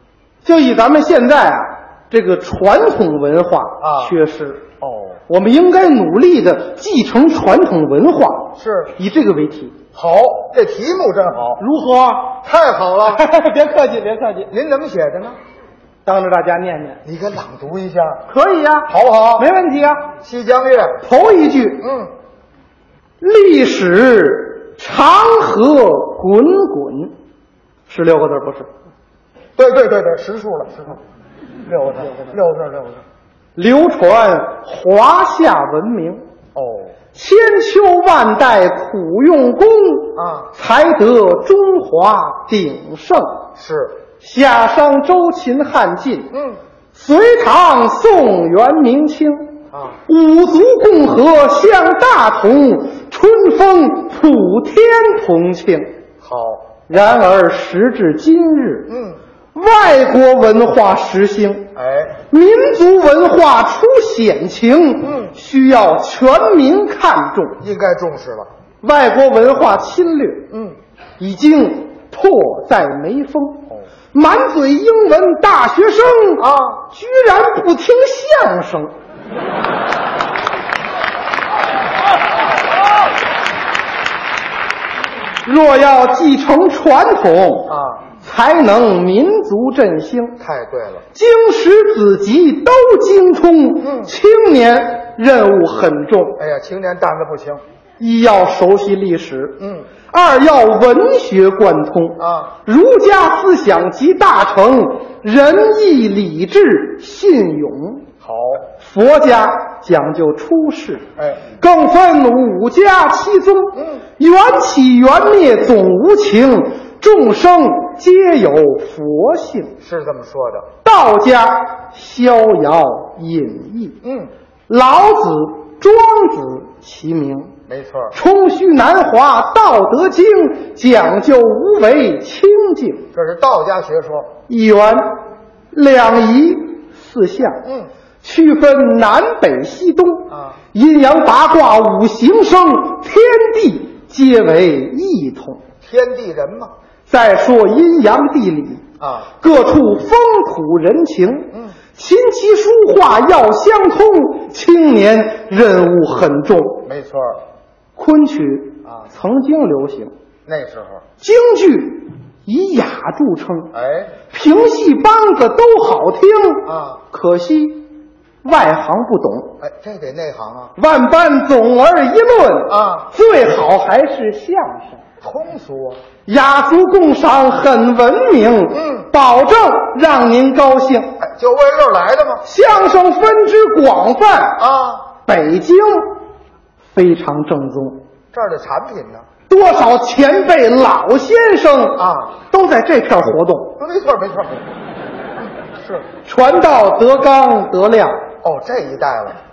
就以咱们现在啊这个传统文化啊缺失，哦，我们应该努力的继承传统文化，是以这个为题，好，这题目真好，如何？ 太好 了。别客气，别客气，您怎么写的呢？当着大家念念，你给朗读一下，可以呀、好不好？没问题啊。西江月，头一句，嗯，历史长河滚滚，十六个字儿不是？对对对对，实数了，实数，六个字，六个字，六个字。流传华夏文明。哦，千秋万代苦用功啊才得中华鼎盛。是，夏商周秦汉晋，嗯，隋唐宋元明清，啊，五族共和向大同，春风普天同庆。好，然而时至今日，嗯，外国文化时兴，哎，民族文化出险情，嗯需要全民看重。应该重视了。外国文化侵略，嗯，已经迫在眉峰哦。满嘴英文大学生啊，居然不听相 声。若要继承传统啊，才能民族振兴。太对了，经史子集都精通，嗯青年任务很重，哎呀，青年担子不轻。一要熟悉历史，嗯，二要文学贯通啊，儒家思想集大成，仁义礼智信勇；好，佛家讲究出世，哎，更分五家七宗，嗯缘起缘灭总无情，众生皆有佛性。是这么说的。道家逍遥隐逸，嗯，老子、庄子齐名。没错儿，冲虚南华《道德经》讲究无为清净，这是道家学说。一元、两仪、四象，嗯，区分南北西东啊阴阳八卦、五行生，天地皆为一统。天地人嘛。再说阴阳地理，啊，各处风土人情，嗯，琴棋书画要相通，青年任务很重。没错儿，昆曲啊曾经流行。那时候，京剧以雅著称，哎，评戏梆子都好听啊，可惜外行不懂，哎，这得内行啊，万般总而一论啊最好还是相声，通俗啊，雅俗共赏，很文明，嗯保证让您高兴。哎，就为这儿来的嘛。相声分支广泛，啊，北京非常正宗，这儿的产品呢，多少前辈老先生啊，都在这片儿活动，没错没错 没错，是传道德纲德量，哦，这一代了，